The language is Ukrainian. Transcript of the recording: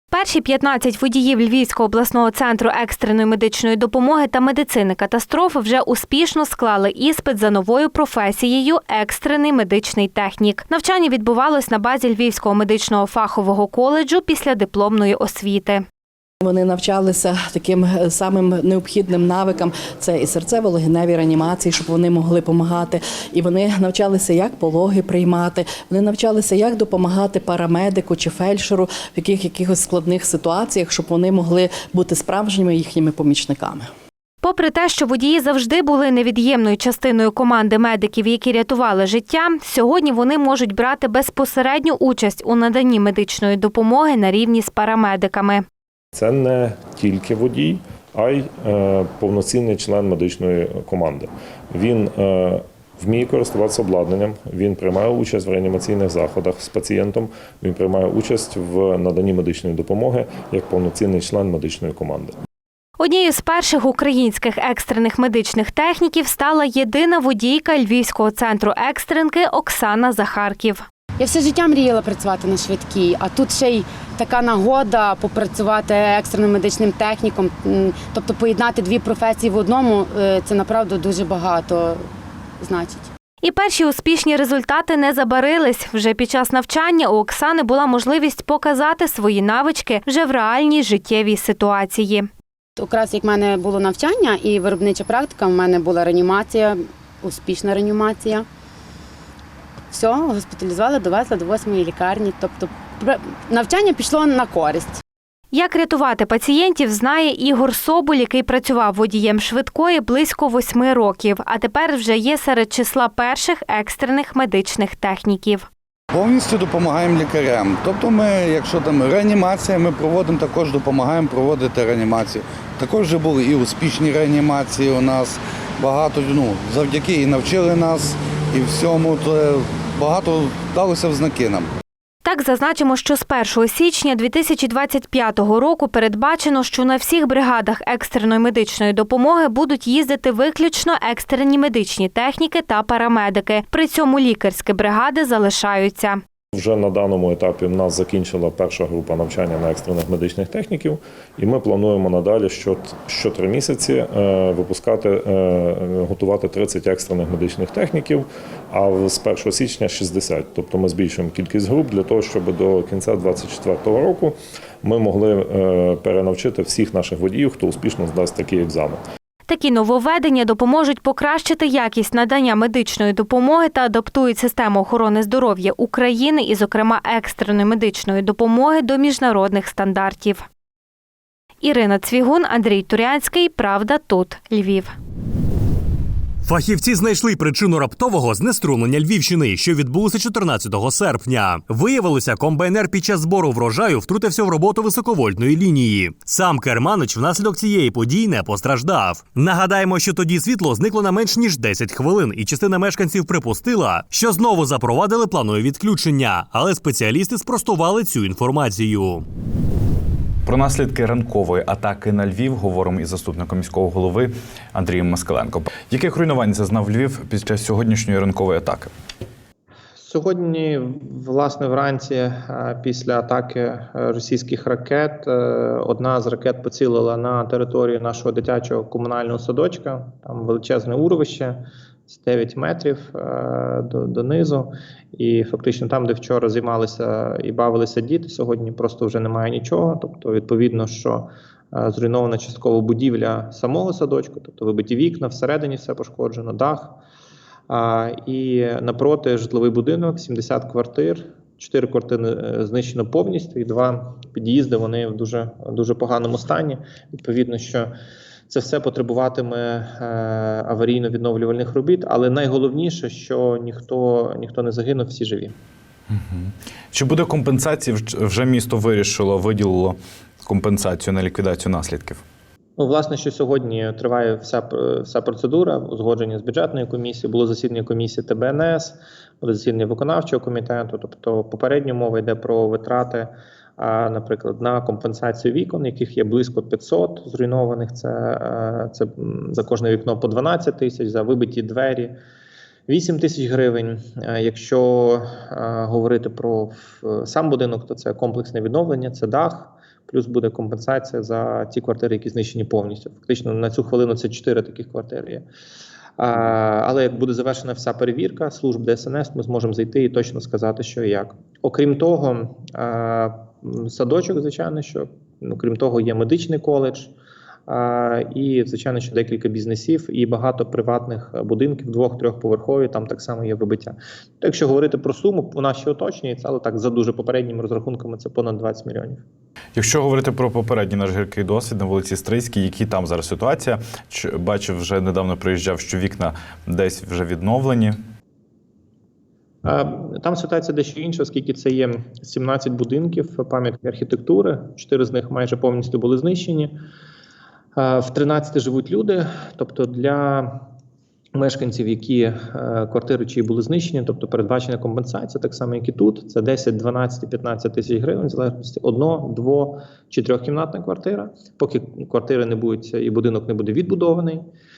Перші 15 водіїв Львівського обласного центру екстреної медичної допомоги та медицини катастроф вже успішно склали іспит за новою професією екстрений медичний технік. Навчання відбувалось на базі Львівського медичного фахового коледжу після дипломної освіти. Вони навчалися таким е, самим необхідним навикам. Це і серцево-легеневі реанімації, щоб вони могли допомагати. І вони навчалися, як пологи приймати. Вони навчалися, як допомагати парамедику чи фельдшеру в яких якихось складних ситуаціях, щоб вони могли бути справжніми їхніми помічниками. Попри те, що водії завжди були невід'ємною частиною команди медиків, які рятували життя, сьогодні вони можуть брати безпосередню участь у наданні медичної допомоги на рівні з парамедиками. Це не тільки водій, а й е, повноцінний член медичної команди. Він е, вміє користуватися обладнанням, він приймає участь в реанімаційних заходах з пацієнтом, він приймає участь в наданні медичної допомоги як повноцінний член медичної команди. Однією з перших українських екстрених медичних техніків стала єдина водійка Львівського центру екстренки Оксана Захарків. Я все життя мріяла працювати на швидкій, а тут ще й така нагода попрацювати екстреним медичним техніком. Тобто поєднати дві професії в одному е, це направду дуже багато значить. І перші успішні результати не забарились. Вже під час навчання у Оксани була можливість показати свої навички вже в реальній життєвій ситуації. Якраз як в мене було навчання і виробнича практика, в мене була реанімація, успішна реанімація. Все, госпіталізували, довезли до восьмої лікарні. Тобто навчання пішло на користь. Як рятувати пацієнтів, знає Ігор Соболь, який працював водієм швидкої близько восьми років, а тепер вже є серед числа перших екстрених медичних техніків. Повністю допомагаємо лікарям. Тобто, ми, якщо там реанімація, ми проводимо також допомагаємо проводити реанімацію. Також вже були і успішні реанімації у нас. Багато ну, завдяки і навчили нас, і всьому, то багато вдалося в знаки нам. Так зазначимо, що з 1 січня 2025 року передбачено, що на всіх бригадах екстреної медичної допомоги будуть їздити виключно екстрені медичні техніки та парамедики. При цьому лікарські бригади залишаються. Вже на даному етапі в нас закінчила перша група навчання на екстрених медичних техніків, і ми плануємо надалі що, три місяці е, випускати, е, готувати 30 екстрених медичних техніків, а з 1 січня 60. Тобто ми збільшуємо кількість груп для того, щоб до кінця 2024 року ми могли е, перенавчити всіх наших водіїв, хто успішно здасть такий екзамен. Такі нововведення допоможуть покращити якість надання медичної допомоги та адаптують систему охорони здоров'я України і, зокрема, екстреної медичної допомоги до міжнародних стандартів. Ірина Цвігун, Андрій Турянський. Правда, тут Львів. Фахівці знайшли причину раптового знеструмлення Львівщини, що відбулося 14 серпня. Виявилося, комбайнер під час збору врожаю втрутився в роботу високовольтної лінії. Сам керманич внаслідок цієї події не постраждав. Нагадаємо, що тоді світло зникло на менш ніж 10 хвилин, і частина мешканців припустила, що знову запровадили планові відключення, але спеціалісти спростували цю інформацію. Про наслідки ранкової атаки на Львів говоримо із заступником міського голови Андрієм Москаленко. Яких руйнувань зазнав Львів після сьогоднішньої ранкової атаки? Сьогодні, власне, вранці е, після атаки е, російських ракет е, одна з ракет поцілила на територію нашого дитячого комунального садочка. Там величезне урвище 9 метрів е, до, донизу. І фактично там, де вчора займалися і бавилися діти, сьогодні просто вже немає нічого. Тобто, відповідно, що е, зруйнована частково будівля самого садочку, тобто вибиті вікна, всередині все пошкоджено, дах. А, і напроти житловий будинок, 70 квартир. Чотири квартири е, знищено повністю, і два під'їзди вони в дуже, дуже поганому стані. Відповідно, що це все потребуватиме е, аварійно-відновлювальних робіт. Але найголовніше, що ніхто, ніхто не загинув, всі живі. Чи буде компенсація? Вже місто вирішило, виділило компенсацію на ліквідацію наслідків? Ну, власне, що сьогодні триває вся, вся процедура узгодження з бюджетною комісією, було засідання комісії ТБНС, буде засідання виконавчого комітету. Тобто, попередньо мова йде про витрати, наприклад, на компенсацію вікон, яких є близько 500 зруйнованих. Це, е, це за кожне вікно по 12 тисяч, за вибиті двері. 8 тисяч гривень. Е, Якщо е, говорити про сам будинок, то це комплексне відновлення, це дах, плюс буде компенсація за ті квартири, які знищені повністю. Фактично на цю хвилину це 4 таких квартири є. А, Але як буде завершена вся перевірка служб ДСНС, ми зможемо зайти і точно сказати, що і як. Окрім того, а, садочок, звичайно, що ну, крім того, є медичний коледж. І, звичайно, що декілька бізнесів і багато приватних будинків, двох-трьохповерхові, там так само є вибиття. Якщо говорити про суму, вона ще уточнюється, але так за дуже попередніми розрахунками це понад 20 мільйонів. Якщо говорити про попередній наш гіркий досвід на вулиці Стрийській, які там зараз ситуація? Чи- Бачив, вже недавно приїжджав, що вікна десь вже відновлені. Е, Там ситуація дещо інша, оскільки це є 17 будинків пам'ятки архітектури. Чотири з них майже повністю були знищені. Е, В 13 живуть люди. Тобто для мешканців, які е, квартири чиї були знищені, тобто передбачена компенсація, так само, як і тут. Це 10, 12, 15 тисяч гривень, в залежності одно, дво чи трьохкімнатна квартира. Поки квартири не будуть і будинок не буде відбудований.